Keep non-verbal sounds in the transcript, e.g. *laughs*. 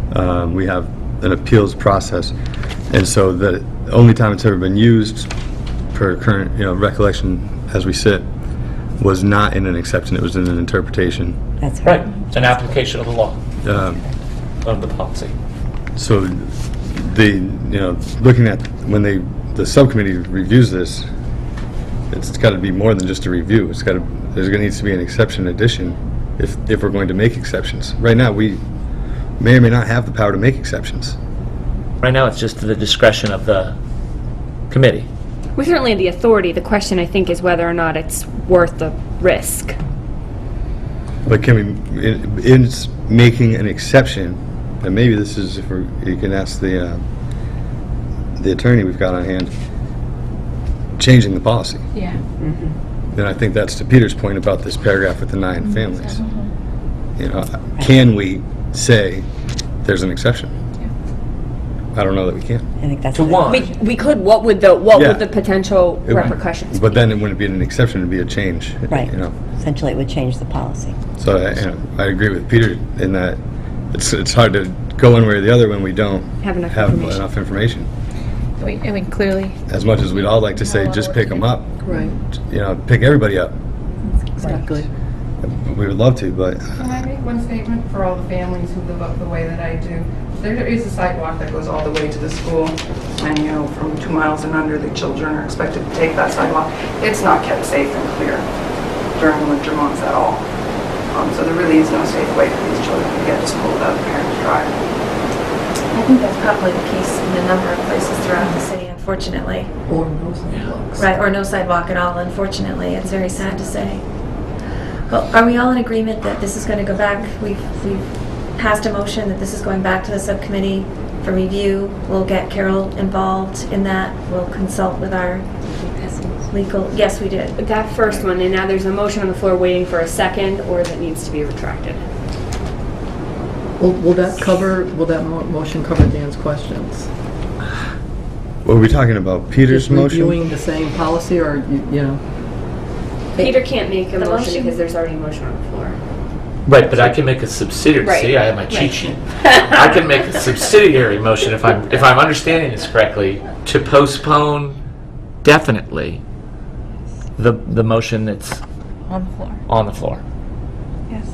Um, We have an appeals process, and so the only time it's ever been used, per current, you know, recollection as we sit, was not in an exception, it was in an interpretation. That's right. Right, it's an application of the law, Um, of the policy. So the, you know, looking at, when they, the subcommittee reviews this, it's got to be more than just a review. It's got to, there's going to need to be an exception addition if, if we're going to make exceptions. Right now, we may or may not have the power to make exceptions. Right now, it's just to the discretion of the committee. We certainly have the authority. The question, I think, is whether or not it's worth the risk. But can we, in, in s- making an exception, and maybe this is, if we're- you can ask the, uh, the attorney we've got on hand, changing the policy. Yeah. Then I think that's to Peter's point about this paragraph with the nine families. You know, can we say there's an exception? I don't know that we can. I think that's. To the- one. We, we could, what would the, what Yeah. would the potential It- repercussions be? But then it wouldn't be an exception, it'd be a change. Right. You know, Essentially, it would change the policy. so I, you know, I agree with Peter in that it's, it's hard to go one way or the other when we don't Have enough have information. enough information. We, I mean, clearly, As much as we'd all like to say, just pick them up, Right, you know, pick everybody up. exactly. We would love to, but Can I make one statement for all the families who live up the way that I do? There is a sidewalk that goes all the way to the school, and, you know, from two miles and under, the children are expected to take that sidewalk. It's not kept safe and clear during the winter months at all. Um, So there really is no safe way for these children to get to school without the parents driving. I think that's probably the case in a number of places throughout the city, unfortunately. Or no sidewalks. Right, or no sidewalk at all, unfortunately. It's very sad to say. But are we all in agreement that this is going to go back? We've, we've passed a motion that this is going back to the subcommittee for review. We'll get Carol involved in that. We'll consult with our legal, yes, we did. That first one, and now there's a motion on the floor waiting for a second, or that needs to be retracted. Will will that cover, will that mo- motion cover Dan's questions? were we talking about Peter's Just motion? Reviewing the same policy, or, you you know, Peter can't make a The motion motion- because there's already a motion on the floor. Right, but I can make a subsidiary, see, I have my cheat *laughs* sheet. I can make a subsidiary motion, if I'm, if I'm understanding this correctly, to postpone definitely the, the motion that's on the floor. on the floor. Yes.